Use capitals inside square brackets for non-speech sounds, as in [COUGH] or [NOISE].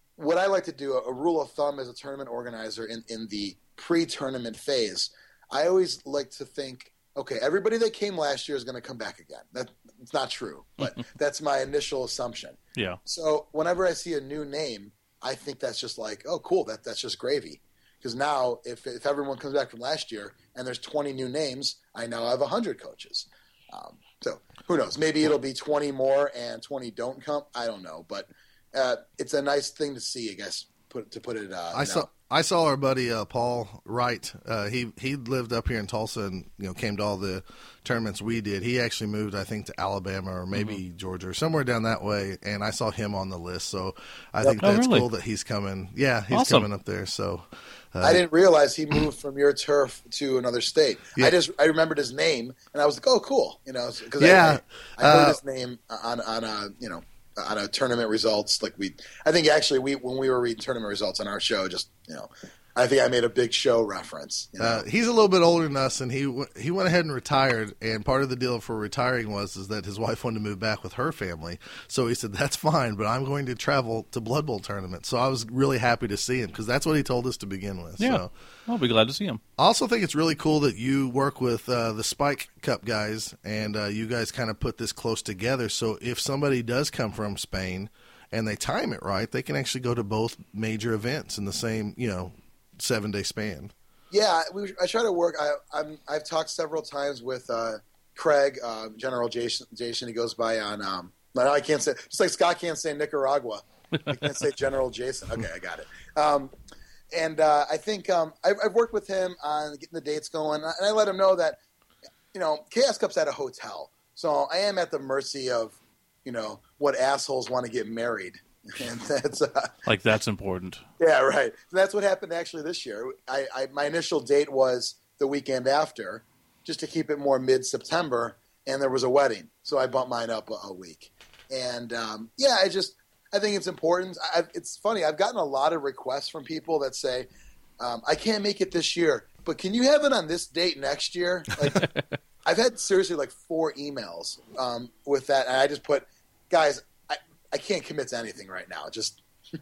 what I like to do, a, a rule of thumb as a tournament organizer in, in the pre-tournament phase, I always like to think, okay, everybody that came last year is going to come back again. That, it's not true, but that's my initial assumption. Yeah. So whenever I see a new name, I think that's just like, oh, cool. That that's just gravy. Because now, if if everyone comes back from last year and there's 20 new names, I now have 100 coaches. Um, so who knows? Maybe it'll be 20 more and 20 don't come. I don't know, but uh, it's a nice thing to see. I guess put to put it. Uh, I you saw know. I saw our buddy uh, Paul Wright. Uh, he he lived up here in Tulsa and you know came to all the tournaments we did. He actually moved, I think, to Alabama or maybe Mm-hmm. Georgia or somewhere down that way. And I saw him on the list, so I think Oh, that's really? cool that he's coming. Yeah, he's Awesome. coming up there. So uh, I didn't realize he moved from your turf to another state. Yeah. I just I remembered his name and I was like, oh, cool, you know, because Yeah, I, I, heard uh, his name on on a you know on a tournament results. Like we, I think actually we when we were reading tournament results on our show, just you know, I think I made a big show reference. You know? Uh, he's a little bit older than us, and he w- he went ahead and retired. And part of the deal for retiring was is that his wife wanted to move back with her family, so he said that's fine, but I'm going to travel to Blood Bowl tournament. So I was really happy to see him because that's what he told us to begin with. Yeah. So. I'll be glad to see them. I also think it's really cool that you work with uh, the Spike Cup guys, and uh, you guys kind of put this close together. So if somebody does come from Spain and they time it right, they can actually go to both major events in the same you know seven day span. Yeah, we, I try to work. I, I'm, I've talked several times with uh, Craig, uh, General Jason, Jason. He goes by on. Um, no, I can't say. Just like Scott can't say Nicaragua, I can't say General Jason. Okay, I got it. Um, and uh, I think um, I've, I've worked with him on getting the dates going, and I let him know that you know Chaos Cup's at a hotel, so I am at the mercy of you know what assholes want to get married, [LAUGHS] and that's uh, Like that's important. [LAUGHS] yeah, right. So that's what happened actually this year. I, I my initial date was the weekend after, just to keep it more mid September, and there was a wedding, so I bumped mine up a, a week. And um, yeah, I just I think it's important. I, I've- it's funny. I've gotten a lot of requests from people that say, um, "I can't make it this year, but can you have it on this date next year?" Like, I've had seriously like four emails um, with that, and I just put, "Guys, I, I can't commit to anything right now. Just